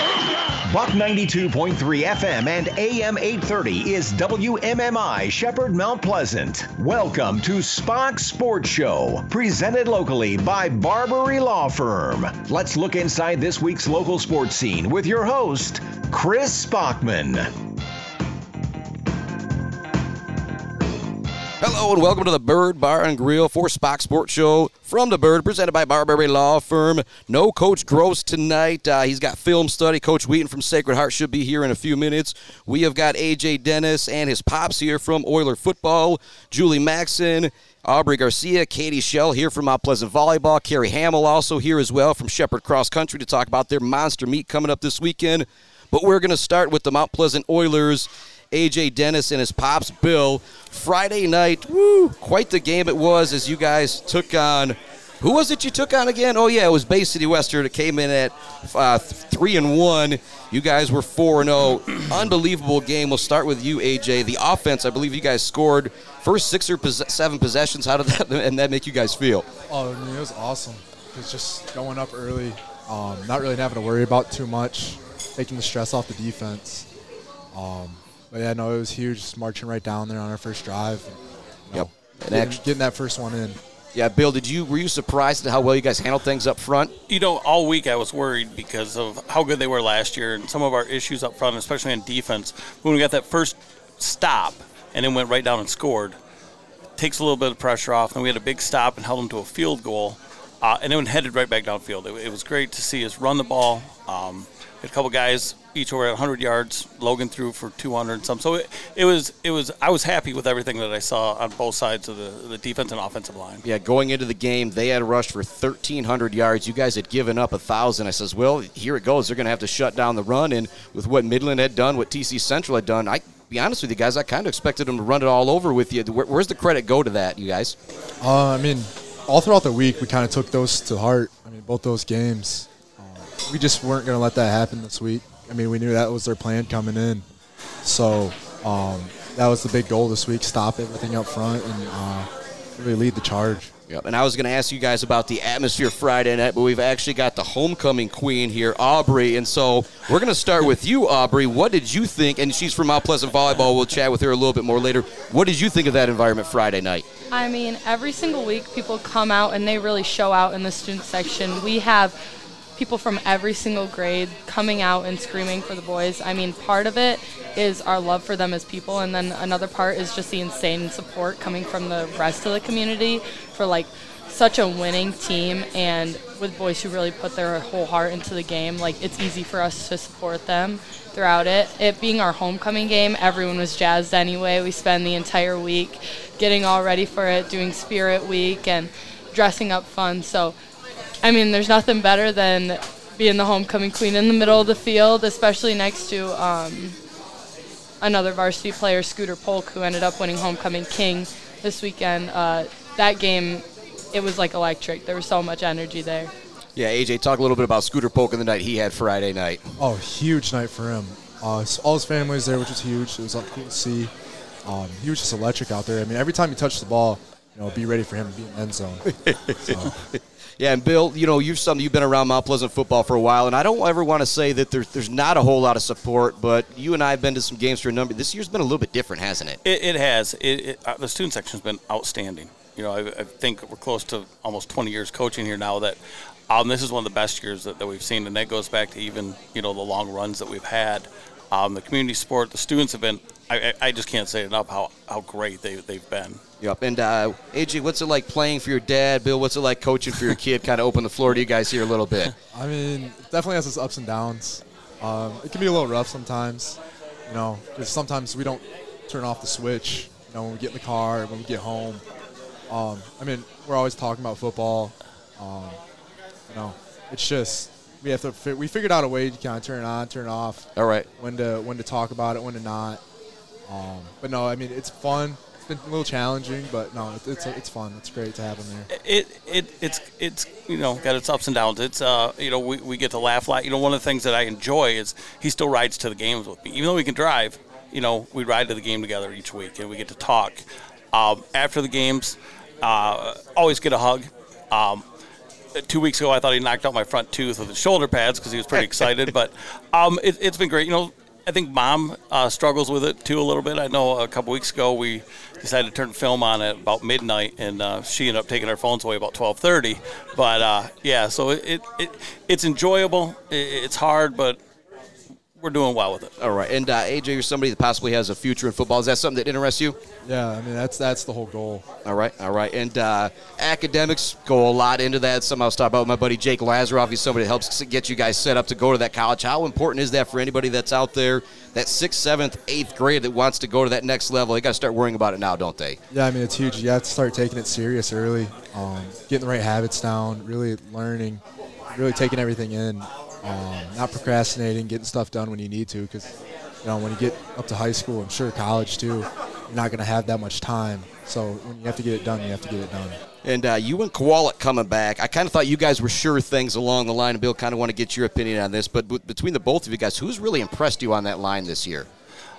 Buck 92.3 FM and AM 830 is WMMI Shepherd Mount Pleasant. Welcome to Spach's Sports Show, presented locally by Barberi Law Firm. Let's look inside this week's local sports scene with your host, Chris Spachman. Hello and welcome to the Bird Bar and Grill for Spach's Sports Show from the Bird, presented by Barberi Law Firm. No Coach Gross tonight. Uh, he's got film study. Coach Wheaton from Sacred Heart should be here in a few minutes. We have got AJ Denis and his pops here from Oiler Football. Julie Maxon. Aubrey Garcia, Katie Schell here from Mount Pleasant Volleyball. Carey Hammel also here as well from Shepherd Cross Country to talk about their monster meet coming up this weekend. But we're going to start with the Mount Pleasant Oilers AJ Denis and his pops Bill. Friday night, woo, quite the game it was as you guys took on. Who was it you took on again? Oh yeah, it was Bay City Western. It came in at uh, three and one. You guys were four and zero. Unbelievable game. We'll start with you, AJ. The offense. I believe you guys scored first six or pos- seven possessions. How did that and that make you guys feel? Oh, I mean, it was awesome. It's just going up early, um, not really having to worry about too much, taking the stress off the defense. Um, but yeah, no, it was huge. Just marching right down there on our first drive. And, yep. And getting, actually, getting that first one in. Yeah, Bill, did you were you surprised at how well you guys handled things up front? You know, all week I was worried because of how good they were last year and some of our issues up front, especially on defense. When we got that first stop and then went right down and scored, takes a little bit of pressure off. And then we had a big stop and held them to a field goal, uh, and then headed right back downfield. It, it, was great to see us run the ball. Um, a couple guys each over at 100 yards. Logan threw for 200 and some. So it, it was it was I was happy with everything that I saw on both sides of the, the defense and offensive line. Yeah, going into the game, they had rushed for 1,300 yards. You guys had given up a thousand. I says, well, here it goes. They're going to have to shut down the run. And with what Midland had done, what TC Central had done, I be honest with you guys, I kind of expected them to run it all over with you. Where, where's the credit go to that, you guys? Uh, I mean, all throughout the week, we kind of took those to heart. I mean, both those games. We just weren't going to let that happen this week. I mean, we knew that was their plan coming in. So um, that was the big goal this week: stop everything up front and uh, really lead the charge. Yep. And I was going to ask you guys about the atmosphere Friday night, but we've actually got the homecoming queen here, Aubrey. And so we're going to start with you, Aubrey. What did you think? And she's from Mount Pleasant Volleyball. We'll chat with her a little bit more later. What did you think of that environment Friday night? I mean, every single week people come out and they really show out in the student section. We have people from every single grade coming out and screaming for the boys. I mean, part of it is our love for them as people, and then another part is just the insane support coming from the rest of the community for like such a winning team and with boys who really put their whole heart into the game. Like it's easy for us to support them throughout it. It being our homecoming game, everyone was jazzed anyway. We spend the entire week getting all ready for it, doing Spirit Week and dressing up fun. So I mean, there's nothing better than being the homecoming queen in the middle of the field, especially next to um, another varsity player, Scooter Polk, who ended up winning homecoming king this weekend. Uh, that game, it was like electric. There was so much energy there. Yeah, AJ, talk a little bit about Scooter Polk and the night he had Friday night. Oh, huge night for him. Uh, all his family was there, which was huge. It was cool to see. Um, he was just electric out there. I mean, every time he touched the ball, you know, be ready for him to be in the end zone. so. Yeah, and Bill, you know, you've something you've been around Mount Pleasant football for a while, and I don't ever want to say that there's there's not a whole lot of support, but you and I have been to some games for a number. This year's been a little bit different, hasn't it? It, it has. It, it, uh, the student section's been outstanding. You know, I, I, think we're close to almost 20 years coaching here now. That um, this is one of the best years that, that we've seen, and that goes back to even you know the long runs that we've had. Um, the community support, the students have been. I, I just can't say enough how, how great they they've been. Yep. And uh, AJ, what's it like playing for your dad? Bill, what's it like coaching for your kid? kind of open the floor to you guys here a little bit. I mean, definitely has its ups and downs. Um, it can be a little rough sometimes, you know, because sometimes we don't turn off the switch. You know, when we get in the car, when we get home. Um, I mean, we're always talking about football. Um, you know, it's just we have to. Fi- we figured out a way to kind of turn it on, turn it off. All right. When to when to talk about it, when to not. Um, but no, I mean it's fun It's been a little challenging, but no, it's it's, it's fun. It's great to have him there. It it it's it's you know got its ups and downs. It's uh you know we, we get to laugh like you know one of the things that I enjoy is he still rides to the games with me, even though we can drive. You know we ride to the game together each week, and we get to talk. Um, after the games, uh, always get a hug. Um, two weeks ago, I thought he knocked out my front tooth with his shoulder pads because he was pretty excited. but um, it, has been great. You know, I think mom uh, struggles with it too a little bit. I know a couple weeks ago we decided to turn film on at about midnight, and uh, she ended up taking our phones away about 12:30. But uh, yeah, so it, it, it, it's enjoyable. It, it's hard, but we're doing well with it. All right, and uh, AJ, you're somebody that possibly has a future in football. Is that something that interests you? Yeah, I mean that's that's the whole goal. All right, all right, and uh, academics go a lot into that. Somehow, I was talking about with my buddy Jake Lazaroff. He's somebody that helps get you guys set up to go to that college. How important is that for anybody that's out there, that sixth, seventh, eighth grade that wants to go to that next level? They got to start worrying about it now, don't they? Yeah, I mean it's huge. You have to start taking it serious early, um, getting the right habits down, really learning, really taking everything in um, not procrastinating, getting stuff done when you need to. Because you know when you get up to high school, I'm sure college too, you're not going to have that much time. So when you have to get it done, you have to get it done. And uh, you and Kowalik coming back, I kind of thought you guys were sure things along the line. And Bill, kind of want to get your opinion on this. But b- between the both of you guys, who's really impressed you on that line this year?